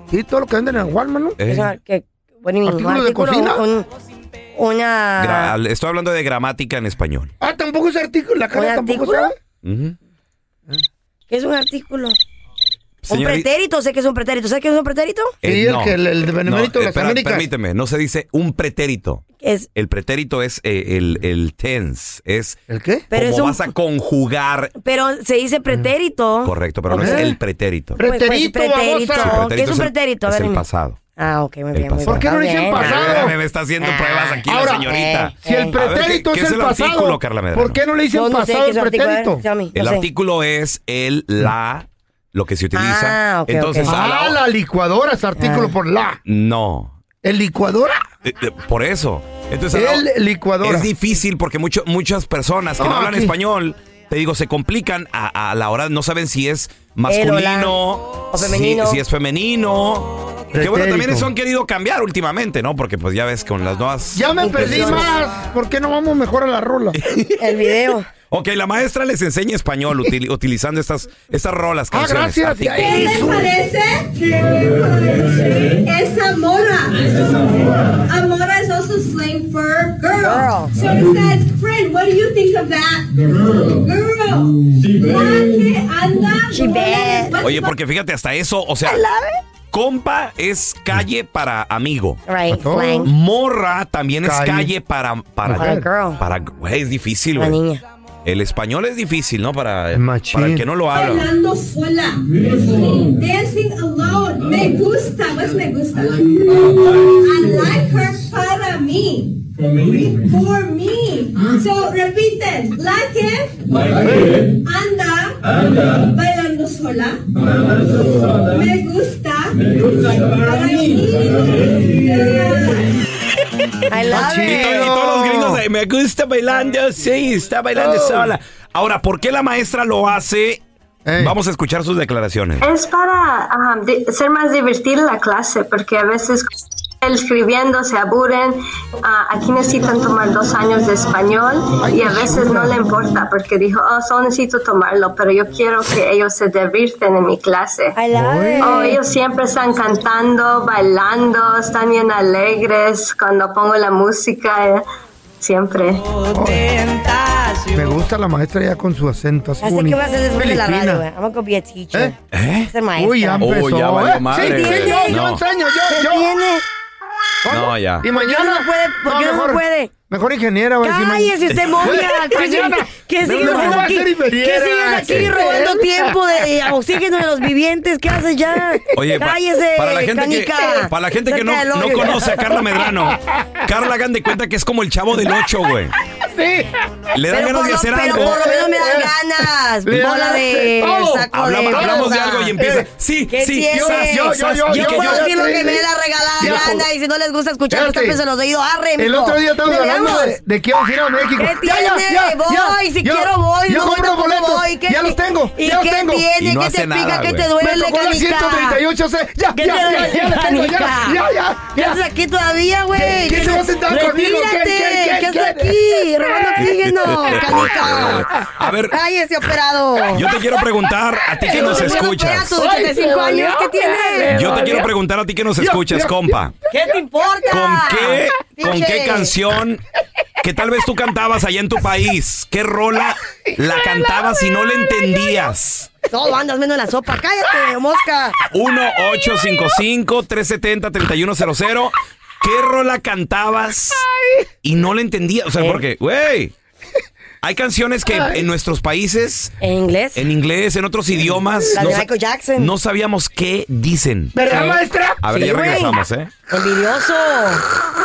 Y todo lo que venden en Walmart, ¿no? Eh. Esa- que, bueno, ¿Artículo de artículo, cocina? un- una... Gra- Estoy hablando de gramática en español. Ah, tampoco es artículo. La ¿Un cara tampoco artículo? sabe. Ujú. ¿Qué es un artículo? Señorita- Un pretérito, sé que es un pretérito. ¿Sabes qué es un pretérito? Eh, no. eh, de Benemérito de las espera, Américas. Permíteme, no se dice un pretérito. Es- El pretérito es eh, el, el tense. Es ¿El qué? Pero cómo es un- vas a conjugar. Pero se Mm. dice pretérito. Correcto, pero no es Ok. el pretérito. Pues, pues, pretérito. Sí, ¿Qué es un el- pretérito? A Es ver, el dime. pasado. Ah, ok, muy bien. muy pasado. bien. ¿Por qué no le Está dicen bien. pasado? Ah, Me me está haciendo pruebas aquí Ahora, eh, la señorita. Si el A ver, pretérito ¿qué- qué es el pasado, artículo, Carla Medrano? ¿por qué no le dicen Yo no sé pasado qué es al un artículo, eh, pretérito? a ver, Sammy, no El sé. artículo es el, la, lo que se utiliza. Ah, ok, Ah. ok. Entonces, a la Ah, hora- la licuadora es artículo por la. No. ¿El licuadora? Eh, eh, Por eso. Entonces, a la- El licuadora. Es difícil porque mucho- muchas personas que no Ah, hablan aquí. español, te digo, se complican a, a la hora, no saben si es masculino, o si- femenino. Si, es femenino. Que bueno, Pretérito. también eso han querido cambiar últimamente, ¿no? Porque pues ya ves con las nuevas... Ya me perdí Impresiones. más. ¿Por qué no vamos mejor a la rola? El video. Ok, la maestra les enseña español util- utilizando estas, estas rolas, Ah, canciones. gracias. Así- Ya, ¿Qué les eso. parece? Esa mora. A mora is also slang for girl. Girl. So it says, friend, what do you think of that? Girl. La que anda She mora bad. después- Oye, porque fíjate, hasta eso, o sea, compa es calle para amigo. Right, Pasó. slang. Morra también es Calle. calle para... Para, Para girl. para- güey, es difícil, La güey. niña. El español es difícil, ¿no? Para, Machín. para el que no lo habla. Bailando sola. Dancing alone. Me gusta. What's me gusta? I like her para mí. For me. So, repiten. La que anda, bailando sola. Me gusta. Para mí. I love Y, it. to- y todos los gringos, eh, me gusta bailando, sí, está bailando Oh. sola. Ahora, ¿por qué la maestra lo hace? Ey. Vamos a escuchar sus declaraciones. Es para ajá, di- ser más divertida la clase, porque a veces escribiendo se aburren. Ah, aquí necesitan tomar dos años de español y a veces no le importa, porque dijo, oh, solo necesito tomarlo, pero yo quiero que ellos se divierten en mi clase. I love Oh, it. ellos siempre están cantando, bailando, están bien alegres cuando pongo la música, eh, siempre. Me gusta la maestra ya con su acento. Así Así que bonito. voy a hacer después de la Filipina. radio, eh. güey. I'm gonna go be a teacher. ¿Eh? Voy a Ser maestra. Uy, ya empezó. Uy, ya valió ¿eh? madre, sí, sí, güey. yo, yo No. enseño, yo, yo. Viene. No, ya. Y qué mañana. no puede? ¿Por qué no puede? Mejor ingeniera, güey. Cállese usted, momia. Mañana. ¿Qué No, sigues no, haciendo voy a aquí? ser ¿Qué ingeniera. sigues aquí Sí. ¿Eh? robando tiempo de de oxígeno de los vivientes? ¿Qué haces ya? Oye, pa- Cállese, para la gente que, canica. para la gente que no, Cerca del no hoyo. conoce a Carla Medrano, Carla hagan de cuenta que es como el chavo del 8, güey. Le da Pero ganas por de lo- hacer pero algo. por lo menos me Eh, dan ganas. le dan Bola de todo. saco Hablamos, de hablamos de bolsa. algo y empieza. Eh, Sí, ¿Qué sí, tiene? sas, Yo, sas, yo, y Yo que puedo yo- decir lo yo- que me dé la yo- regalada gana y si no les gusta escuchar, Fíjate. pues tápense los oídos. Arre, El mijo. otro día estamos ¿Le hablando damos? de, de que vamos a ir a México. ¿Qué tiene? voy, si quiero voy, Yo no voy, compro tampoco boletos. voy. ¿Qué ya los ti- tengo. ¿Y ya los qué tengo. tiene? Y no ¿Qué hace te nada, pica? ¿Qué güey. te Me duele, tocó la canica? 138 C. Ya, ¿Qué ya, te ya, duele, ya, la tengo, ya, canica? ya, ya, ¿Qué ya. haces aquí todavía, güey? ¿Quién- quién se va a sentar Retírate, conmigo? ¿Quién- quién- ¿Qué quién- haces aquí? quién? Robando oxígeno, canica. A ver, Cállese, operado. yo te quiero preguntar a ti que nos Bueno, opera escuchas. tus 75 años, ¿qué tienes? Yo te quiero preguntar a ti que nos escuchas, compa. ¿Qué te importa? ¿Con qué, con qué Pinche. canción que tal vez tú cantabas allá en tu país? ¿Qué rola la cantabas y no le entendías? Todo andas menos en la sopa. Cállate, mosca. 1-855-370-3100. ¿Qué rola cantabas y no le entendías? O sea, Eh. porque, güey, hay canciones que en nuestros países, ¿En inglés? en inglés, en otros idiomas, La de sa- Michael Jackson. no sabíamos qué dicen. Eh, ¿Verdad, maestra? A ver, Sí, ya güey. regresamos, ¿eh? Envidioso.